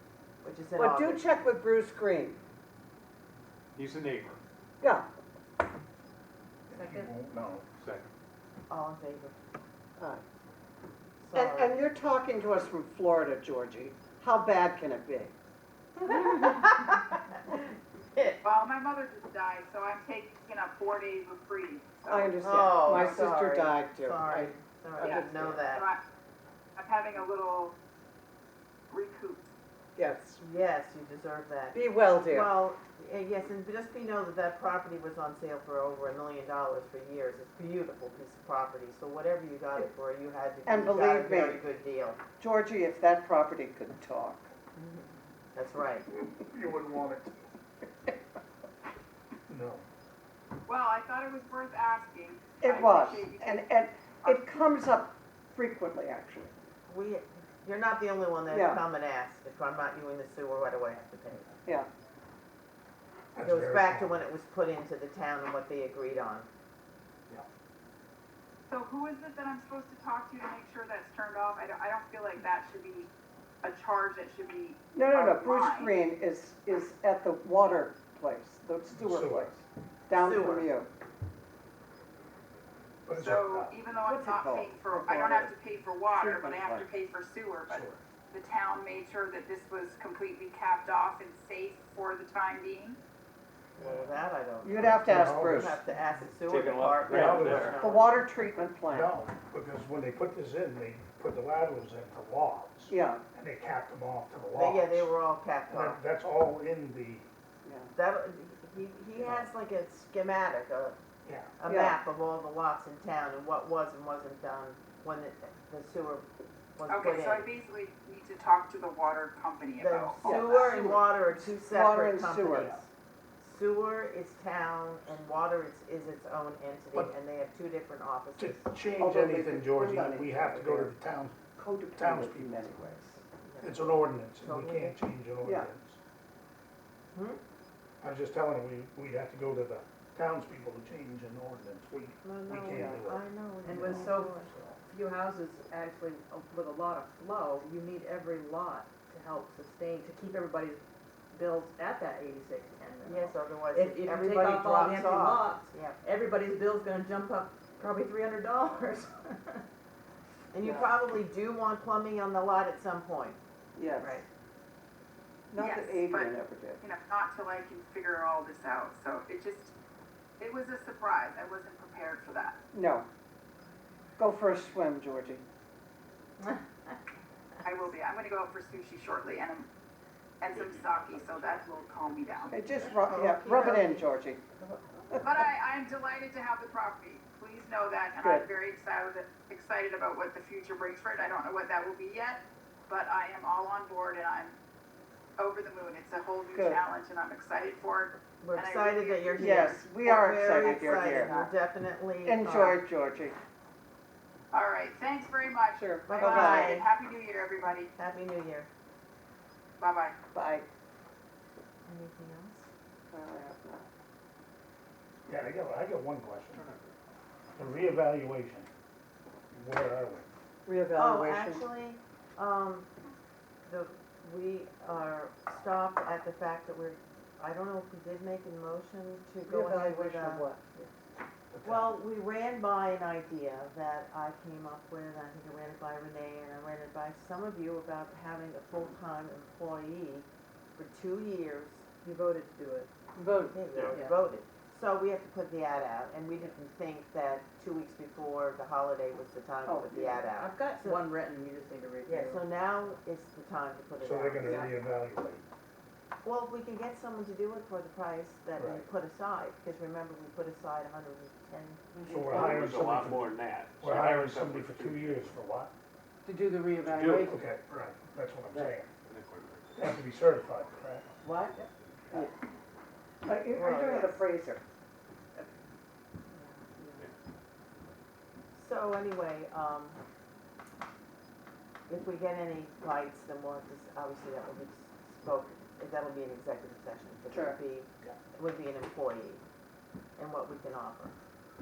which is in But do August. check with Bruce Green. He's a neighbor. Yeah, You Second. won't know. Second. All in favor? all right. And, Sorry. and you're talking to us from Florida, Georgie. How bad can it be? Well, my mother just died, so I'm taking a four day reprieve. so- I understand. Oh, My sister sorry, died too. Sorry, I- sorry, I Yeah. didn't know So that. I- I'm having a little recoup. Yes. Yes, you deserve that. Be well, dear. Well, eh, yes, and just be know that that property was on sale for over a million dollars for years. It's a beautiful piece of property, so whatever you got it for, you had to, you And got a believe me. very good deal. Georgie, if that property could talk. That's right. You wouldn't want it. No. Well, I thought it was worth asking. I It was, appreciate you and, and it comes up frequently, actually. We, you're not the only one Yeah. that come and ask, if I'm not you in the sewer, what do I have to pay? It That's goes very back to small. when it was put into the town and what they agreed on. So who is it that I'm supposed to talk to to make sure that's turned off? I don't, I don't feel like that should be a charge that should be, No, no, no, Oh, Bruce my. Green is, is at the water place, the sewer Sewer. place, down Sewer. from you. But it's so a- even though I'm What's it not called? paying for, I don't have to pay for water, but I Treatment have to plant. pay for sewer, but Sewer. the town made sure that this was completely capped off and safe for the time being? Well, that I don't. You'd have to ask No, You Bruce. have to ask the sewer Take a look department. down or there. something. The water treatment plant, No, because when they put this in, they put the laterals in for logs, yeah, and they capped them off to the They- logs. Yeah, they were all capped And off. that- That's all in the, yeah. That, he, he has like a schematic, a yeah, a Yeah. map of all the lots in town and what was and wasn't done when the- the sewer was put Okay, so I in. basically need to talk to the water company The about. all that. sewer and water are two Water separate and sewer. companies. Sewer is town and water is, is its own entity But- and they have two different to offices. change Although they anything, could- Georgie, they're not we have to go to engineers. the town, Codependent Townspeople. in many ways. it's an ordinance, and we Totally. can't change an ordinance. Hmm? I was just telling him, we, we'd have to go to the townspeople to change an ordinance, we, No, no, we can't do it. I know. And with no. so few houses actually with a lot of flow, you need every lot to help sustain, to keep everybody's bills at that eighty-six ten Yes, level. otherwise If, if you take everybody off all the drops empty off. lots, Yeah, everybody's bill's gonna jump up probably three hundred dollars. and you Yeah. probably do want plumbing on the lot at some point. Yes. Right. Not that Yes, but- Adrian ever did. You know, not till I can figure all this out, so it just, it was a surprise, I wasn't prepared for that. No. Go for a swim, Georgie. I will be, I'm gonna go out for sushi shortly and, and some sake, so that will calm me down. Hey, Just rub, yeah, rub it in, Georgie. But I, I'm delighted to have the property, please know that, and I'm Good. very excited, excited about what the future brings for it, I don't know what that will be yet, but I am all on board and I'm over the moon, it's a whole new Good. challenge and I'm excited for it, We're And I excited really that you're here. Yes, we are We're very excited you're excited. here. We're definitely. uh, Enjoy, Georgie. All right, thanks very much. Sure. I'm Bye-bye. excited. Happy New Year, everybody. Happy New Year. Bye-bye. Bye. Anything else? Yeah, I got, I got one question. The reevaluation, where are we? Oh, Reevaluation. actually, um, the, we are stopped at the fact that we're, I don't know if we did make a motion to go ahead with uh, Reevaluation of a. what? The town- Well, we ran by an idea that I came up with, and I think I ran it by Renee and I ran it by some of you about having a full-time employee for two years. You voted to do it. Vote. Okay, we already Yeah. voted. So we have to put the ad out, and we didn't think that two weeks before the holiday was the time to Oh, put the ad out. I've got So- one written, you just need to Yeah, review. so now is the time to put it So they're gonna out. reevaluate. Well, if we can get someone to do it for the price that we Right. put aside, because remember, we put aside a hundred and ten. So we're Well, it hiring was a somebody lot for- more than that. We're hiring somebody for two years for what? To do the reevaluation. Okay, right, that's what I'm saying. I think we're- They have to be certified, correct? What? Are you, are you doing the Fraser? So anyway, um, if we get any bites, then we'll have to, s- obviously that will be spoken, that'll be an executive session, but it Sure. would be, it would be an employee and what we can offer.